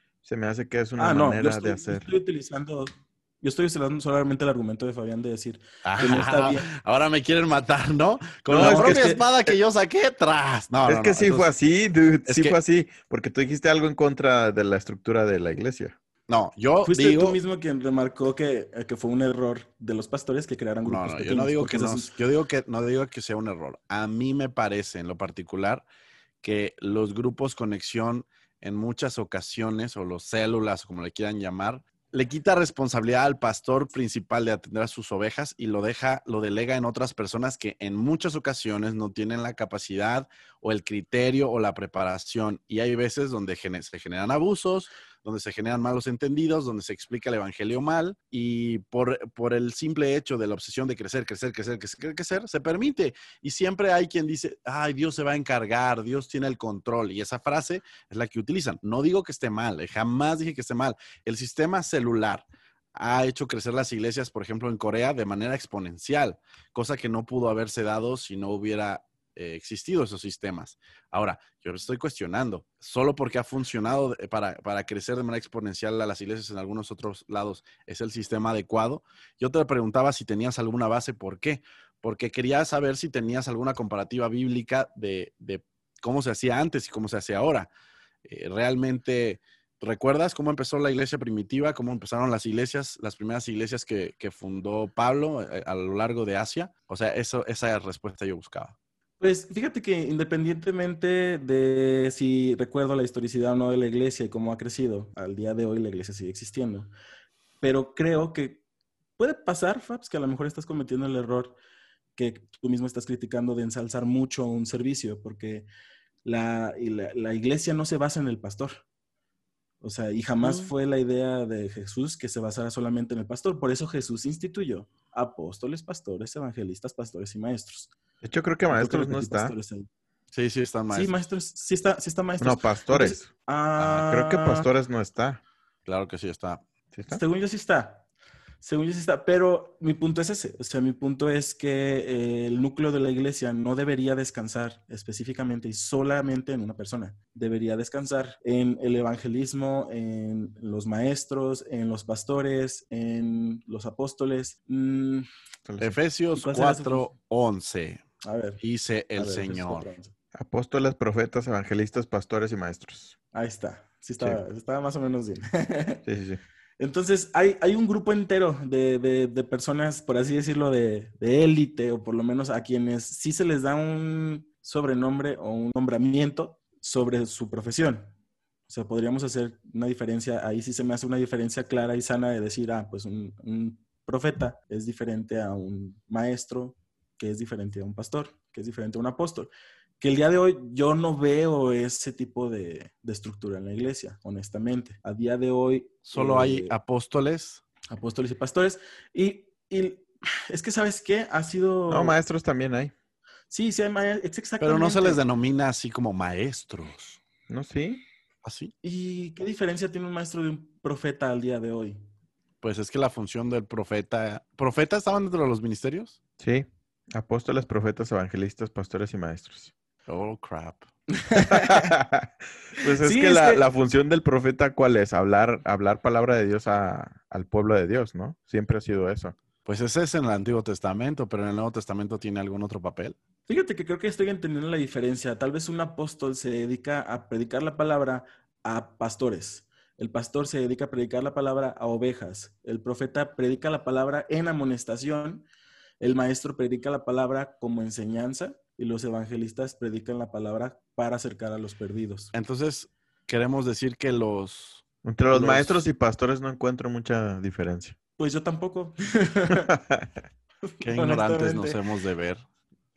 Se me hace que es una ah, no, yo manera estoy, de yo hacer. estoy utilizando, yo estoy utilizando solamente el argumento de Fabián de decir que no está bien. Ahora me quieren matar, ¿no? Con No, la es propia que- espada que yo saqué tras. No, es no, que no, sí fue así, dude. Sí que- fue así. Porque tú dijiste algo en contra de la estructura de la iglesia. No, yo Fuiste digo. tú mismo quien remarcó que, eh, que fue un error de los pastores que crearan No, grupos no, yo pequeños. no digo que no, es- yo digo que no digo que sea un error. A mí me parece en lo particular que los grupos conexión en muchas ocasiones, o los células, como le quieran llamar, le quita responsabilidad al pastor principal de atender a sus ovejas y lo deja, lo delega en otras personas que en muchas ocasiones no tienen la capacidad o el criterio o la preparación. Y hay veces donde se generan abusos, donde se generan malos entendidos, donde se explica el evangelio mal y por, por el simple hecho de la obsesión de crecer, crecer, crecer, crecer, crecer, se permite. Y siempre hay quien dice, ay, Dios se va a encargar, Dios tiene el control. Y esa frase es la que utilizan. No digo que esté mal, eh, jamás dije que esté mal. El sistema celular ha hecho crecer las iglesias, por ejemplo, en Corea de manera exponencial, cosa que no pudo haberse dado si no hubiera eh, existido esos sistemas. Ahora, yo estoy cuestionando, solo porque ha funcionado para, para, crecer de manera exponencial a las iglesias en algunos otros lados, ¿es el sistema adecuado? Yo te preguntaba si tenías alguna base, ¿por qué? Porque quería saber si tenías alguna comparativa bíblica de, de cómo se hacía antes y cómo se hace ahora. Eh, realmente... ¿Recuerdas cómo empezó la iglesia primitiva? ¿Cómo empezaron las iglesias, las primeras iglesias que, que fundó Pablo eh, a, lo largo de Asia? O sea, eso, esa respuesta yo buscaba. Pues fíjate que independientemente de si recuerdo la historicidad o no de la iglesia y cómo ha crecido, al día de hoy la iglesia sigue existiendo. Pero creo que puede pasar, Fabs, que a lo mejor estás cometiendo el error que tú mismo estás criticando de ensalzar mucho un servicio, porque la, la, la iglesia no se basa en el pastor. O sea, y jamás fue la idea de Jesús que se basara solamente en el pastor. Por eso Jesús instituyó apóstoles, pastores, evangelistas, pastores y maestros. De hecho, creo que maestros no está. Sí, sí están maestros. Sí, maestros, sí está, sí está maestros. No, pastores. ah, creo que pastores no está. Claro que sí está. ¿Sí está? Según yo sí está. Según yo sí está. Pero mi punto es ese. O sea, mi punto es que eh, el núcleo de la iglesia no debería descansar específicamente y solamente en una persona. Debería descansar en el evangelismo, en los maestros, en los pastores, en los apóstoles. Mm, Efesios 4, 11. A ver. Dice el Señor. Apóstoles, profetas, evangelistas, pastores y maestros. Ahí está. Sí, estaba, más o menos bien. sí, sí, sí. Entonces, hay, hay un grupo entero de, de, personas, por así decirlo, de, élite, o por lo menos a quienes sí se les da un sobrenombre o un nombramiento sobre su profesión. O sea, podríamos hacer una diferencia, ahí sí se me hace una diferencia clara y sana de decir, ah, pues un, un profeta es diferente a un maestro, que es diferente a un pastor, que es diferente a un apóstol. Que el día de hoy yo no veo ese tipo de, estructura en la iglesia, honestamente. A día de hoy... Solo hay eh, apóstoles. Apóstoles y pastores. Y, es que, ¿sabes qué? Ha sido... No, maestros también hay. Sí, sí hay maestros. Pero no se les denomina así como maestros. ¿No? Sí. ¿Así? ¿Y qué diferencia tiene un maestro de un profeta al día de hoy? Pues es que la función del profeta... ¿Profeta estaban dentro de los ministerios? Sí. Apóstoles, profetas, evangelistas, pastores y maestros. Oh, crap. pues es, que, la, función del profeta, ¿cuál es? Hablar, hablar palabra de Dios al pueblo de Dios, ¿no? Siempre ha sido eso. Pues ese es en el Antiguo Testamento, pero en el Nuevo Testamento tiene algún otro papel. Fíjate que creo que estoy entendiendo la diferencia. Tal vez un apóstol se dedica a predicar la palabra a pastores. El pastor se dedica a predicar la palabra a ovejas. El profeta predica la palabra en amonestación. El maestro predica la palabra como enseñanza y los evangelistas predican la palabra para acercar a los perdidos. Entonces, queremos decir que los... Entre los, maestros y pastores no encuentro mucha diferencia. Pues yo tampoco. Qué ignorantes nos hemos de ver.